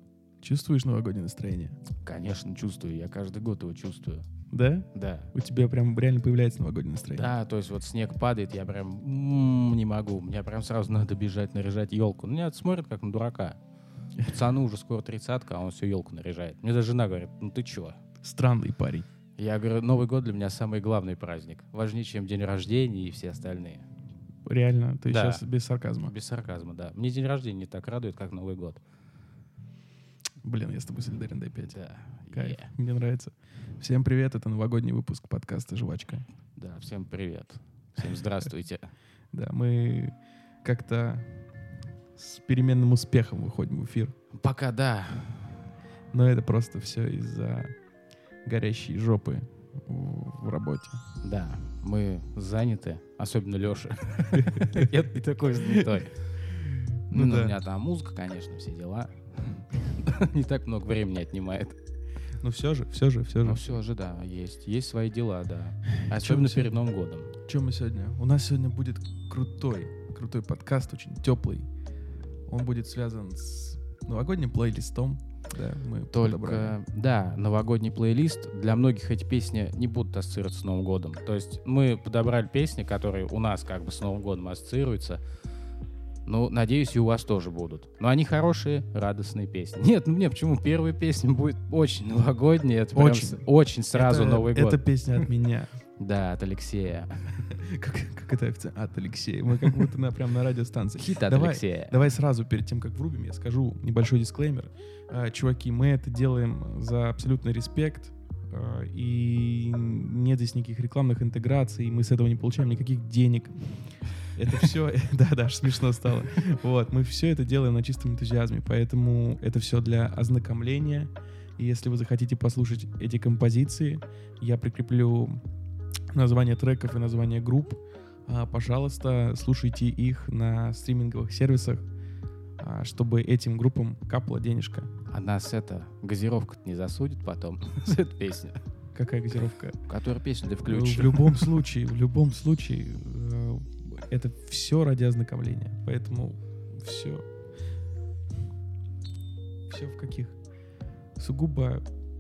Чувствуешь новогоднее настроение? Конечно, чувствую. Я каждый год его чувствую. Да? Да. У тебя прям реально появляется новогоднее настроение? Да, то есть вот снег падает, я прям м, не могу. Мне прям сразу надо бежать, наряжать елку. Ну, меня смотрят как на дурака. Пацану уже скоро тридцатка, а он всю елку наряжает. Мне даже жена говорит, ну ты чё? Странный парень. Я говорю, Новый год для меня самый главный праздник. Важнее, чем день рождения и все остальные. Реально, ты Да. сейчас без сарказма. Без сарказма, да. Мне день рождения не так радует, как Новый год. Блин, я с тобой солидарен, дай пять. Да. Кайф, Е. мне нравится. Всем привет, это новогодний выпуск подкаста «Жвачка». Да, всем привет. Всем здравствуйте. Да, мы как-то с переменным успехом выходим в эфир. Пока да. Но это просто все из-за горящей жопы в работе. Да, мы заняты, особенно Леша. Я такой занятой. Ну Ну, у меня там музыка, конечно, все дела. Не так много времени отнимает. Но все же, все же, все же. все же, да, есть. Есть свои дела, да. Особенно мы перед? Новым годом. Чем мы сегодня? У нас сегодня будет крутой, крутой подкаст, очень теплый. Он будет связан с новогодним плейлистом. Да, мы подобрали. Только, да, новогодний плейлист. Для многих эти песни не будут ассоциироваться с Новым годом. То есть мы подобрали песни, которые у нас как бы с Новым годом ассоциируются. Ну, надеюсь, и у вас тоже будут. Но они хорошие, радостные песни. Нет, ну мне почему? Первая песня будет очень новогодняя. Это прям Очень. с- очень сразу Это- Новый год. Это песня от меня. Да, от Алексея. Как, как это акцент? От Алексея. Мы как будто на, прям на радиостанции. Хит от Давай, Алексея. Давай сразу, перед тем, как врубим, я скажу небольшой дисклеймер. А, чуваки, мы это делаем за абсолютный респект. а, и нет здесь никаких рекламных интеграций, мы с этого не получаем никаких денег. Это все, да-да, аж смешно стало. Вот, мы все это делаем на чистом энтузиазме, поэтому это все для ознакомления. И если вы захотите послушать эти композиции, я прикреплю название треков и название групп. А, Пожалуйста, слушайте их на стриминговых сервисах, а, чтобы этим группам капала денежка. А нас это газировка не засудит потом с этой песни. Какая газировка? Которую песню ты В включишь. любом случае, в любом случае, э, это все ради ознакомления. Поэтому все. Все в каких? Сугубо